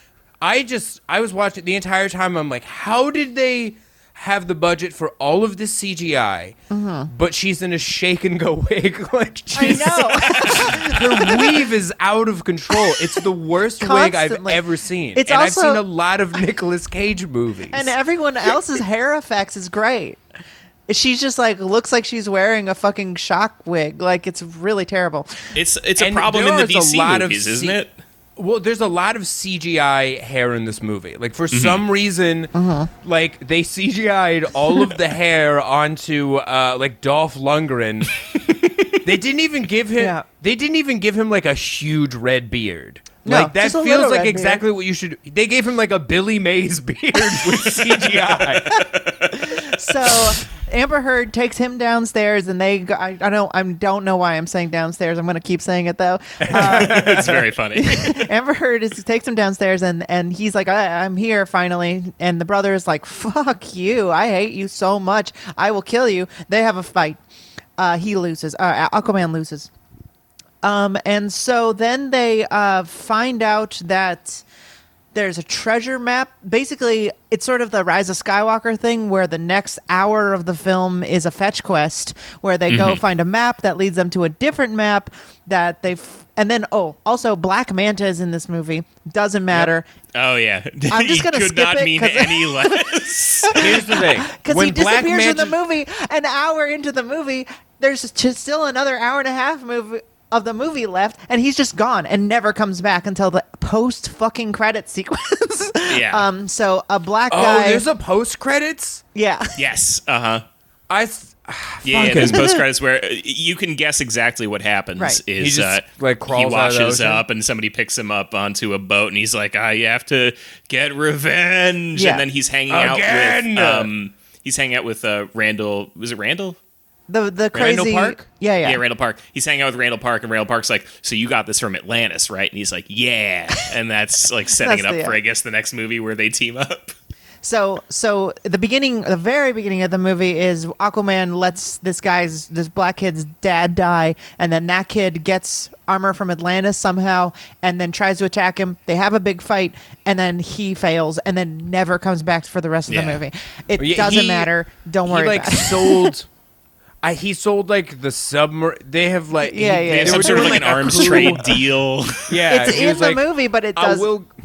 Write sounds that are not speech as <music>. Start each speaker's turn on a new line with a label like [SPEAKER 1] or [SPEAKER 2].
[SPEAKER 1] I just I was watching the entire time. I'm like, how did they? Have the budget for all of this CGI, mm-hmm. but she's in a shake and go <laughs> wig. like
[SPEAKER 2] I
[SPEAKER 1] she's,
[SPEAKER 2] know <laughs>
[SPEAKER 1] her weave is out of control. It's the worst wig I've ever seen.
[SPEAKER 2] It's
[SPEAKER 1] and
[SPEAKER 2] also-
[SPEAKER 1] I've seen a lot of Nicolas Cage movies.
[SPEAKER 2] and everyone else's hair effects is great she's just like looks like she's wearing a fucking shock wig like it's really terrible
[SPEAKER 3] It's it's a
[SPEAKER 1] And
[SPEAKER 3] problem in the
[SPEAKER 1] is a
[SPEAKER 3] DC
[SPEAKER 1] lot of
[SPEAKER 3] movies, isn't
[SPEAKER 1] C-
[SPEAKER 3] it?
[SPEAKER 1] Well, there's a lot of CGI hair in this movie. Like for
[SPEAKER 3] Mm-hmm.
[SPEAKER 1] some reason,
[SPEAKER 2] Uh-huh.
[SPEAKER 1] like they CGI'd all of the <laughs> hair onto uh, like Dolph Lundgren. <laughs> they didn't even give him.
[SPEAKER 2] Yeah.
[SPEAKER 1] They didn't even give him like a huge red beard.
[SPEAKER 2] No,
[SPEAKER 1] like that feels like
[SPEAKER 2] red beard.
[SPEAKER 1] exactly what you should. They gave him like a Billy Mays <laughs> beard with CGI.
[SPEAKER 2] so Amber Heard takes him downstairs, and they. Go, I, I don't. I don't know why I'm saying downstairs. I'm going to keep saying it though. <laughs>
[SPEAKER 3] it's very funny. <laughs>
[SPEAKER 2] Amber Heard is, takes him downstairs, and and he's like, I, "I'm here finally." And the brother is like, "Fuck you! I hate you so much. I will kill you." They have a fight. Uh, he loses. Uh, Aquaman loses. Um, and so then they uh, find out that there's a treasure map. Basically, it's sort of the Rise of Skywalker thing where the next hour of the film is a fetch quest where they go mm-hmm. find a map that leads them to a different map that they have and then oh, also Black Manta is in this movie. Doesn't matter
[SPEAKER 3] Oh yeah,
[SPEAKER 2] I'm just <laughs> gonna
[SPEAKER 3] could
[SPEAKER 2] skip
[SPEAKER 3] not
[SPEAKER 2] it
[SPEAKER 3] mean
[SPEAKER 2] 'cause-
[SPEAKER 3] any <laughs> less.
[SPEAKER 1] Here's the thing: <laughs>
[SPEAKER 2] because
[SPEAKER 1] when
[SPEAKER 2] he
[SPEAKER 1] Black
[SPEAKER 2] disappears in the movie. An hour into the movie, there's just still another hour and a half movie of the movie left, and he's just gone and never comes back until the post fucking credit sequence. <laughs>
[SPEAKER 3] Yeah.
[SPEAKER 2] Um. So a black
[SPEAKER 1] Oh,
[SPEAKER 2] guy.
[SPEAKER 1] there's a post credits.
[SPEAKER 2] yeah.
[SPEAKER 3] yes. Uh huh.
[SPEAKER 1] I. s-
[SPEAKER 3] Yeah, yeah, there's post credits where uh, you can guess exactly what happens.
[SPEAKER 2] Right.
[SPEAKER 3] Is
[SPEAKER 1] He just,
[SPEAKER 3] uh,
[SPEAKER 1] like, crawls
[SPEAKER 3] he
[SPEAKER 1] out of the
[SPEAKER 3] washes
[SPEAKER 1] ocean?
[SPEAKER 3] up and somebody picks him up onto a boat and he's like, "I have to get revenge."
[SPEAKER 2] Yeah.
[SPEAKER 3] And then he's hanging out with um, he's hanging out with uh, Randall. Was it Randall?
[SPEAKER 2] The the crazy
[SPEAKER 1] Randall Park?
[SPEAKER 2] Yeah, yeah.
[SPEAKER 3] Yeah, Randall Park. He's hanging out with Randall Park, and Randall Park's like, "So you got this from Atlantis, right?" And he's like, "Yeah," and that's like <laughs> setting
[SPEAKER 2] That's
[SPEAKER 3] it up
[SPEAKER 2] the-
[SPEAKER 3] for, I guess, the next movie where they team up.
[SPEAKER 2] So so the beginning, the very beginning of the movie is Aquaman lets this guy's this black kid's dad die, and then that kid gets armor from Atlantis somehow, and then tries to attack him. They have a big fight, and then he fails, and then never comes back for the rest of
[SPEAKER 3] Yeah.
[SPEAKER 2] the movie. It
[SPEAKER 1] Yeah,
[SPEAKER 2] doesn't
[SPEAKER 1] he-
[SPEAKER 2] matter. Don't worry
[SPEAKER 1] He like
[SPEAKER 2] about it. <laughs>
[SPEAKER 1] sold. I, he sold like the submarine. They have like he-
[SPEAKER 2] Yeah, yeah,
[SPEAKER 3] They
[SPEAKER 2] yeah.
[SPEAKER 3] have some sort of like an arms trade <laughs> deal.
[SPEAKER 1] Yeah,
[SPEAKER 2] it's in the
[SPEAKER 1] like,
[SPEAKER 2] movie, but it does.
[SPEAKER 1] will.